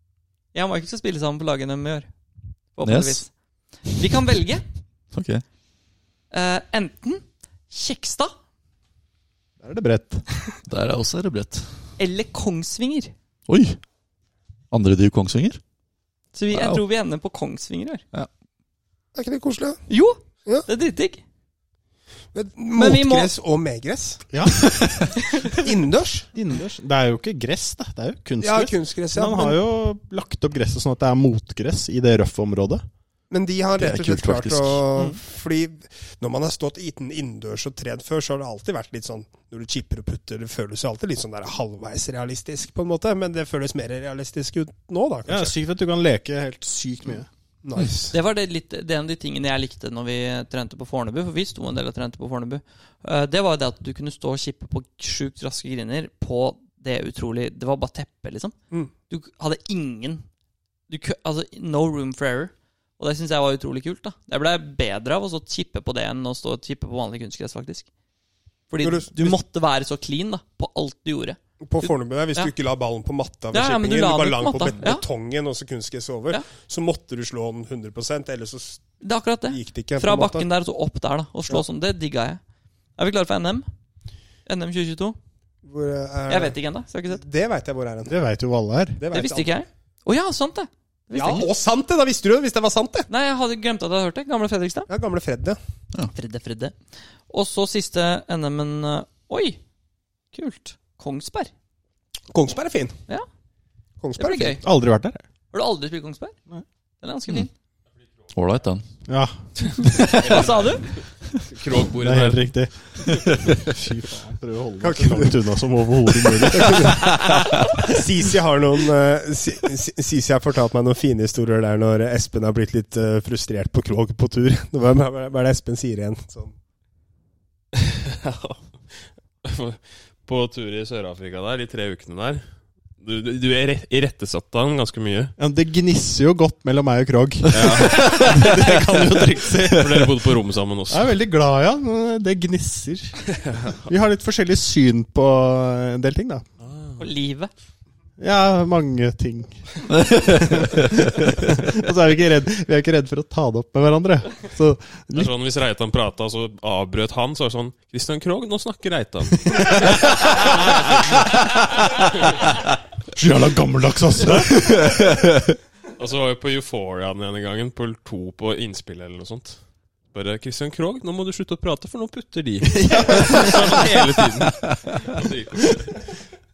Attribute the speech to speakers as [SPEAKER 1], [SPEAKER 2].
[SPEAKER 1] Jeg og Michael skal spille sammen på lag-NM i år. Forhåpentligvis. Vi kan velge
[SPEAKER 2] Ok.
[SPEAKER 1] eh, enten Kjekstad
[SPEAKER 3] Der er det bredt.
[SPEAKER 2] Der er også rebrett.
[SPEAKER 1] eller Kongsvinger.
[SPEAKER 2] Oi! Andre div Kongsvinger?
[SPEAKER 1] Så vi, jeg
[SPEAKER 2] Wow.
[SPEAKER 1] tror vi ender på Kongsvinger i år.
[SPEAKER 4] Er ikke det koselig? da?
[SPEAKER 1] Jo!
[SPEAKER 4] Ja.
[SPEAKER 1] Det er dritdigg.
[SPEAKER 4] Med
[SPEAKER 1] vi må-
[SPEAKER 4] Motgress og medgress.
[SPEAKER 3] Ja.
[SPEAKER 4] Innendørs.
[SPEAKER 3] Innendørs. Det er jo ikke gress, da. Det er jo
[SPEAKER 4] Ja,
[SPEAKER 3] kunstgress.
[SPEAKER 4] kunstgress, ja.
[SPEAKER 3] Men han har
[SPEAKER 4] Men,
[SPEAKER 3] jo lagt opp gresset sånn at det er motgress i det røffe området.
[SPEAKER 4] men de har
[SPEAKER 2] Det er
[SPEAKER 4] rett og
[SPEAKER 2] kult,
[SPEAKER 4] slett klart
[SPEAKER 2] faktisk.
[SPEAKER 4] å Fordi når man har stått iten innendørs og tredd før, så har det alltid vært litt sånn Når du chipper og putter, det føles jo alltid litt sånn der halvveis realistisk, på en måte. Men det føles mer realistisk ut nå, da,
[SPEAKER 3] Ja, det er
[SPEAKER 4] kanskje.
[SPEAKER 3] Sykt at du kan leke helt sykt mye.
[SPEAKER 4] Nice.
[SPEAKER 1] Det var det litt, det er en av de tingene jeg likte når vi trente på Fornebu, for vi sto en del og trente på Fornebu. Eh, Det var jo det at du kunne stå og kippe på sjukt raske griner på det utrolig Det var bare teppe, liksom.
[SPEAKER 4] Mm.
[SPEAKER 1] Du hadde ingen du, kø- Altså, no room for error. Og det syns jeg var utrolig kult. da Jeg ble bedre av å stå og chippe på det enn å stå og chippe på vanlig kunstgress, faktisk. Fordi
[SPEAKER 4] Når
[SPEAKER 1] du,
[SPEAKER 4] du-
[SPEAKER 1] måtte være så clean da på alt du gjorde.
[SPEAKER 4] På Fornebu der, hvis
[SPEAKER 1] Ja.
[SPEAKER 4] du ikke la ballen på matta ved
[SPEAKER 1] Ja, ja, men du
[SPEAKER 4] shippingen, du
[SPEAKER 1] la den
[SPEAKER 4] bare
[SPEAKER 1] jo
[SPEAKER 4] la den
[SPEAKER 1] på
[SPEAKER 4] på
[SPEAKER 1] matta.
[SPEAKER 4] bet-
[SPEAKER 1] Ja.
[SPEAKER 4] betongen, og så kunstgress over,
[SPEAKER 1] Ja.
[SPEAKER 4] så måtte du slå den 100 ellers så s-
[SPEAKER 1] Det er akkurat det.
[SPEAKER 4] gikk det ikke.
[SPEAKER 1] Fra
[SPEAKER 4] på en måte.
[SPEAKER 1] bakken der og så opp der, da. Og slå sånn. Det digga jeg. Er vi klare for NM? NM 2022?
[SPEAKER 4] Hvor, eh,
[SPEAKER 1] Jeg vet ikke ennå. så jeg har ikke sett.
[SPEAKER 4] Det veit jeg hvor er hen.
[SPEAKER 3] Det veit jo alle her.
[SPEAKER 4] Det,
[SPEAKER 1] Det visste ikke jeg. Å ja, sant det! det
[SPEAKER 4] Ja,
[SPEAKER 1] visste jeg ikke.
[SPEAKER 4] og sant det! Da visste du det, hvis det var sant, det.
[SPEAKER 1] Nei, jeg hadde glemt at jeg hadde hørt det. Gamle Fredrikstad.
[SPEAKER 4] Ja, gamle Fred, ja.
[SPEAKER 1] Fredde, Fredde. Og så siste NM-en eh, Oi! Kult. Kongsberg.
[SPEAKER 4] Kongsberg er fin.
[SPEAKER 1] Ja. Det
[SPEAKER 4] Kongsberg
[SPEAKER 1] blir
[SPEAKER 4] er fin.
[SPEAKER 1] gøy.
[SPEAKER 3] Aldri vært der.
[SPEAKER 1] Har du aldri spilt Kongsberg?
[SPEAKER 3] Nei.
[SPEAKER 1] Den er ganske fin.
[SPEAKER 2] Ålreit, den.
[SPEAKER 3] Ja,
[SPEAKER 1] Hva sa du?
[SPEAKER 3] det
[SPEAKER 5] Krogbordet
[SPEAKER 3] er helt
[SPEAKER 5] der.
[SPEAKER 3] riktig. Fy faen. Prøv å holde meg så langt unna som overhodet mulig.
[SPEAKER 4] Sisi har noen eh, Si- Si- Sisi har fortalt meg noen fine historier der når Espen har blitt litt eh, frustrert på Krog på tur. Det var- Hva hva er det Espen sier igjen? Sånn.
[SPEAKER 5] På tur i Sør-Afrika der, de tre ukene der. Du, du, du er re- irettesatt av den ganske mye.
[SPEAKER 3] Ja, det gnisser jo godt mellom meg og Krog.
[SPEAKER 5] Det kan du jo trygt si. For dere bodde på rommet sammen
[SPEAKER 3] Jeg
[SPEAKER 5] også.
[SPEAKER 3] er veldig glad i han. men Det gnisser. Vi har litt forskjellig syn på en del ting, da.
[SPEAKER 1] På livet.
[SPEAKER 3] Ja, mange ting. Og så er vi ikke redd, vi er ikke redd for å ta det opp med hverandre. Så
[SPEAKER 5] Det er sånn, Hvis Reitan prata, så avbrøt han. Så er det sånn 'Christian Krogh, nå snakker Reitan'.
[SPEAKER 3] Jævla gammeldags, ass!
[SPEAKER 5] Og så var vi på Euphoria den ene gangen, på to på innspill eller noe sånt. Bare 'Christian Krogh, nå må du slutte å prate, for nå putter de'. Sånn hele tiden. Og det gikk jo.